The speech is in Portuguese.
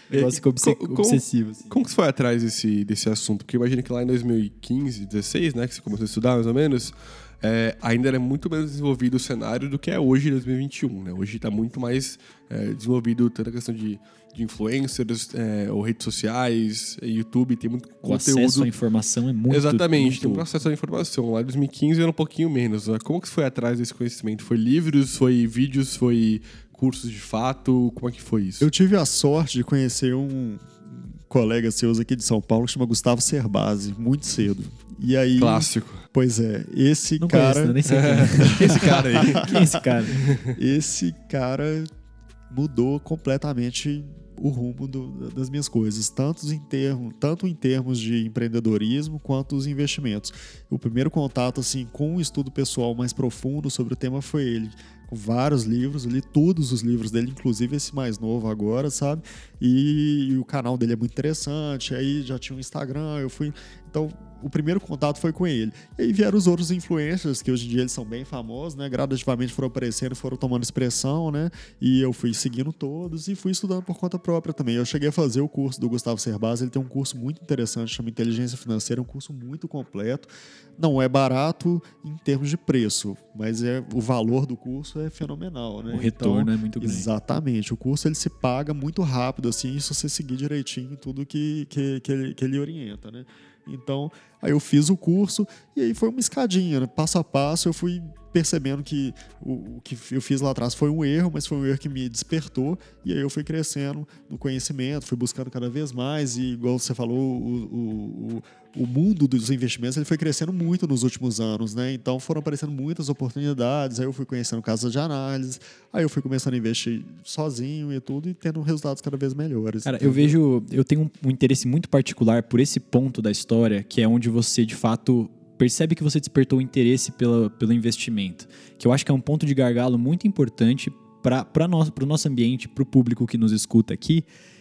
O negócio Co- como- obsessivo. assim. Como que você foi atrás desse, desse assunto? Porque imagina que lá em 2015, 16, né, que você começou a estudar mais ou menos, é, ainda era muito menos desenvolvido o cenário do que é hoje em 2021, né? Hoje está muito mais é, desenvolvido toda a questão de, de influencers, é, ou redes sociais, YouTube, tem muito O acesso à conteúdo. informação é muito. Exatamente, muito... tem um processo de informação. Lá em 2015 era um pouquinho menos. né? Como que foi atrás desse conhecimento? Foi livros, foi vídeos, foi cursos de fato? Como é que foi isso? Eu tive a sorte de conhecer um colega seu aqui de São Paulo que chama Gustavo Cerbasi, muito cedo. E aí. Clássico. Pois é, esse Não cara. conheço, né? nem sei quem é. Quem é esse cara aí? Quem é esse cara? esse cara mudou completamente o rumo do- das minhas coisas, tanto em, termos, tanto em termos de empreendedorismo quanto os investimentos. O primeiro contato assim com um estudo pessoal mais profundo sobre o tema foi ele, com vários livros, li todos os livros dele, inclusive esse mais novo agora, sabe? E, e o canal dele é muito interessante. Aí já tinha um Instagram, eu fui, então o primeiro contato foi com ele. E aí vieram os outros influencers, que hoje em dia eles são bem famosos, né? Gradativamente foram aparecendo, foram tomando expressão, né? E eu fui seguindo todos e fui estudando por conta própria também. Eu cheguei a fazer o curso do Gustavo Cerbasi, ele tem um curso muito interessante, chama Inteligência Financeira, um curso muito completo. Não é barato em termos de preço, mas é o valor do curso é fenomenal, né? O retorno é muito grande. Exatamente. O curso ele se paga muito rápido, assim, se você seguir direitinho tudo que, que, que, ele, que ele orienta, né? Então, aí eu fiz o curso e aí foi uma escadinha, né? passo a passo eu fui percebendo que o, o que eu fiz lá atrás foi um erro, mas foi um erro que me despertou e aí eu fui crescendo no conhecimento, fui buscando cada vez mais e igual você falou, o, o, o, mundo dos investimentos ele foi crescendo muito nos últimos anos, né? Então foram aparecendo muitas oportunidades, aí eu fui conhecendo casas de análise, aí eu fui começando a investir sozinho e tudo e tendo resultados cada vez melhores. Cara, eu vejo. Eu tenho um interesse muito particular por esse ponto da história, que é onde você, de fato, percebe que você despertou interesse pela, pelo investimento. Que eu acho que é um ponto de gargalo muito importante para nosso, o nosso ambiente, para o público que nos escuta aqui,